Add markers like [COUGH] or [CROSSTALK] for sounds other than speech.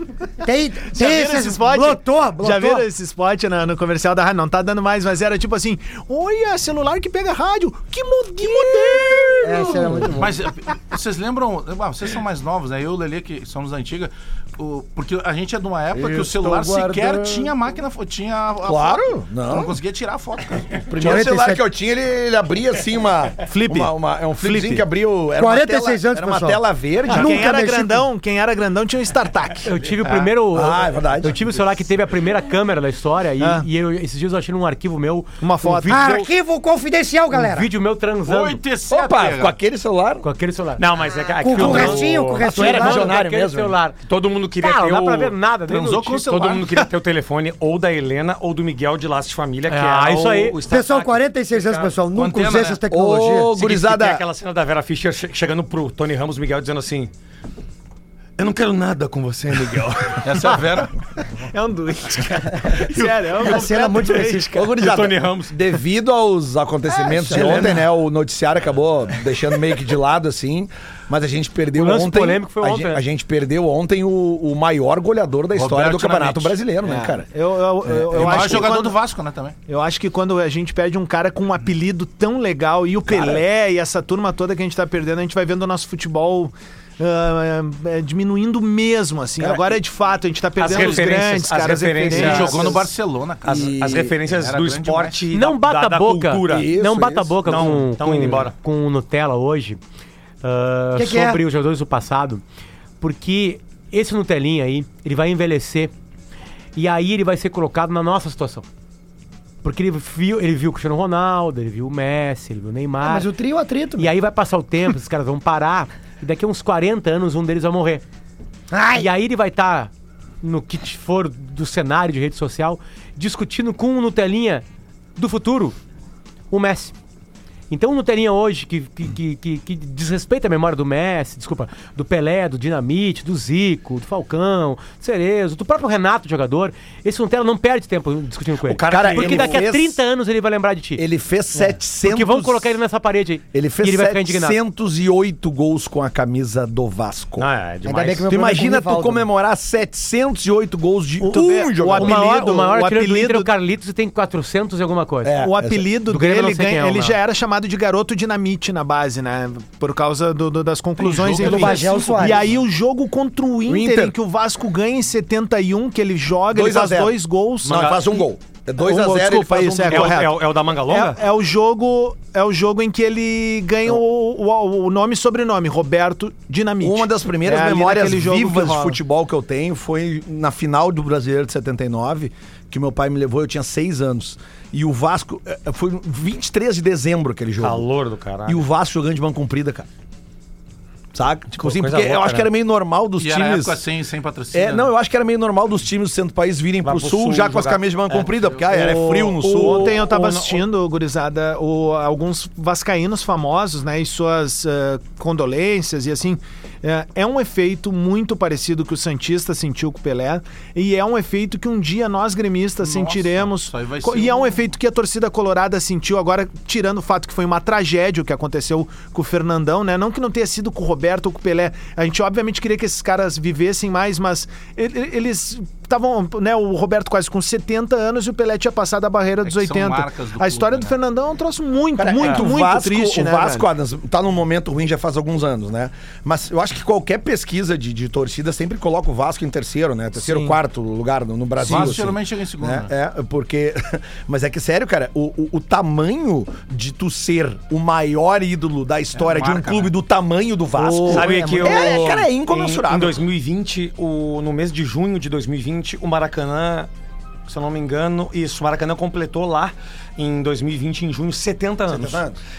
Tem, Já tem viram esse esses... spot? Blotou, blotou. Já viram esse spot na- no comercial da rádio? Não tá dando mais, mas era tipo assim: olha, celular que pega rádio. Que, mo que É, moderno! isso era muito bom. Mas eh, vocês lembram? ah, vocês são mais novos, né? Eu, o Lelê, que somos da antiga. o- porque a gente é de uma época que o celular sequer tinha máquina, fo- tinha a, a Claro, foto. não. não conseguia tirar a foto. cara. O primeiro celular que eu tinha, ele, ele abria assim uma. Flip. Uma, uma- é um flipzinho Flip. que abriu. Era 46 uma tela, anos, Era uma pessoal. tela verde. Ah, Quem Nunca era mexi com- grandão, quem era grandão tinha um StarTAC. Eu tive o primeiro. Ah, é verdade. Eu tive o celular que teve a primeira câmera da história e, Ah. e eu- esses dias eu achei num arquivo meu. Uma foto. Ah, Um vídeo, meu, Arquivo confidencial, um galera. vídeo meu transando Oito e sete, Opa, cara. com aquele celular. com aquele celular. Não, mas é que Com, com o restinho, com o tu restinho. era lá. visionário. mesmo, celular. Todo mundo queria Cara, ter não dá o... pra ver nada, nem Transou no com Tinder. o celular. Todo mundo queria ter o telefone ou da Helena ou do Miguel de Laço de Família, que Ah, era isso aí. O, o Star Pessoal, Trek. 46 anos, pessoal. Nunca Antena, usei né? essas Ô, tecnologias. gurizada. Tem aquela cena da Vera Fischer che- chegando pro Tony Ramos Miguel dizendo assim: Eu não quero nada com você, Miguel. Essa é a Vera. É um doente, cara. Sério, é um Tá Uma cena muito específica. Ô, gurizada, E o Tony Ramos. Devido É, aos acontecimentos de ontem, né? O noticiário acabou deixando meio que de lado, assim. Mas a gente perdeu O lance ontem. polêmico foi a ontem, gente- A, né? gente perdeu ontem o, o maior goleador da história do Roberto Campeonato Dinamite. Brasileiro, É. né, cara? Eu, eu, eu, eu o maior acho que jogador quando, do Vasco, né, também. eu acho que quando a gente perde um cara com um apelido tão legal e o Pelé e essa turma toda que a gente tá perdendo, a gente vai vendo o nosso futebol ah, é, é, diminuindo mesmo, assim. Agora é de fato, a gente tá perdendo os referências, grandes, as cara. as referências. Ele Graças. jogou no Barcelona, cara. As, as referências Era do grande esporte. e Não da- bata a da boca. cultura. E- Isso, não bata a isso. boca Não, com, tão com, indo embora. com o Nutella hoje ah, Que que é? sobre os jogadores do passado. Porque esse Nutelinha aí, ele vai envelhecer e aí ele vai ser colocado na nossa situação. Porque ele viu, ele viu o Cristiano Ronaldo, ele viu o Messi, ele viu o Neymar. Ah, Mas o trio é atrito. E aí vai passar o tempo, esses caras vão parar, e daqui a uns 40 anos um deles vai morrer. E aí ele vai estar, no que te for do cenário de rede social, discutindo com o Nutelinha do futuro, o Messi. Então o Nutelinha hoje, que, que, que, que- que desrespeita a memória do Messi, desculpa, do Pelé, do Dinamite, do Zico, do Falcão, do Cerezo, do próprio Renato, jogador, esse Nutella não perde tempo discutindo com ele. cara que É. porque ele daqui fez- a 30 anos ele vai lembrar de ti. Ele fez 700. Porque vão colocar ele nessa parede aí. Ele fez e ele vai ficar indignado. 708 gols com a camisa do Vasco. Ah, é Ainda demais. bem que Tu meu problema é com imagina o tu né? Rivaldo. comemorar 708 gols Uh, de Tu vê, um jogador. O maior, o maior o artilheiro do Inter é apelido o Carlitos e tem 400 e alguma coisa. É. O apelido Do Grêmio eu dele, não sei quem é, ganha- ele não. já era chamado de garoto dinamite na base, né? Por causa do- do- das conclusões. jogo enfim. do Bagé, o Suárez. E aí o jogo contra o Inter, Inter. em que o Vasco ganha em 71, que ele joga, Dois ele a faz zero. dois gols. Não, ele faz um gol. É 2 Um a gol, 0 ele desculpa, faz um isso é gol. É o, correto. é o- é o da Mangalonga? É, é o jogo, é o jogo em que ele ganha o, o- o nome e sobrenome, Roberto Dinamite. Uma das primeiras É ali memórias naquele jogo vivas que de rola. futebol que eu tenho foi na final do Brasileiro de 79, que meu pai me levou, eu tinha seis anos. E o Vasco. eh, Foi 23 de dezembro aquele jogo. Calor do E caralho. o Vasco jogando de mão comprida, cara. Saca? Tipo assim, coisa porque eu louca, acho que né? era meio normal dos E era times. época assim, né? sem, sem patrocínio. É, não, eu acho que era meio normal dos times do centro do país virem pro, pro sul, sul já com as jogar. camisas de mão comprida, porque ah, era É, O- frio no o- sul. Ontem eu tava o- assistindo, gurizada, o- alguns vascaínos famosos, né? E suas eh, condolências e assim. eh, É um efeito muito parecido que o Santista sentiu com o Pelé. E é um efeito que um dia nós gremistas sentiremos. isso aí vai Co- ser E é um um- efeito que a torcida colorada sentiu agora, tirando o fato que foi uma tragédia o que aconteceu com o Fernandão, né? Não que não tenha sido com o Roberto ou com o Pelé. A gente obviamente queria que esses caras vivessem mais, mas ele- eles estavam, né? O Roberto quase com 70 anos e o Pelé tinha passado a barreira dos É que são 80. marcas do a clube, história do né? Fernandão é um troço muito, Cara, é, muito, o muito Vasco- triste, o né? Vasco, velho? Adams, tá num momento ruim já faz alguns anos, né? Mas eu acho que qualquer pesquisa de, de torcida sempre coloca o Vasco em terceiro, né? Terceiro, quarto lugar no, no Brasil. Vasco assim, geralmente chega em segundo, né? né? É, porque. [LAUGHS] Mas é que, sério, cara, o, o- o tamanho de tu ser o maior ídolo da história de um marca, clube né? do tamanho do Vasco. Sabe que o- É, cara, é Em, em incomensurável. 2020, o, no mês de junho de 2020, o Maracanã, se eu não me engano, isso, o Maracanã completou lá em 2020, em junho, 70 anos. 70 anos.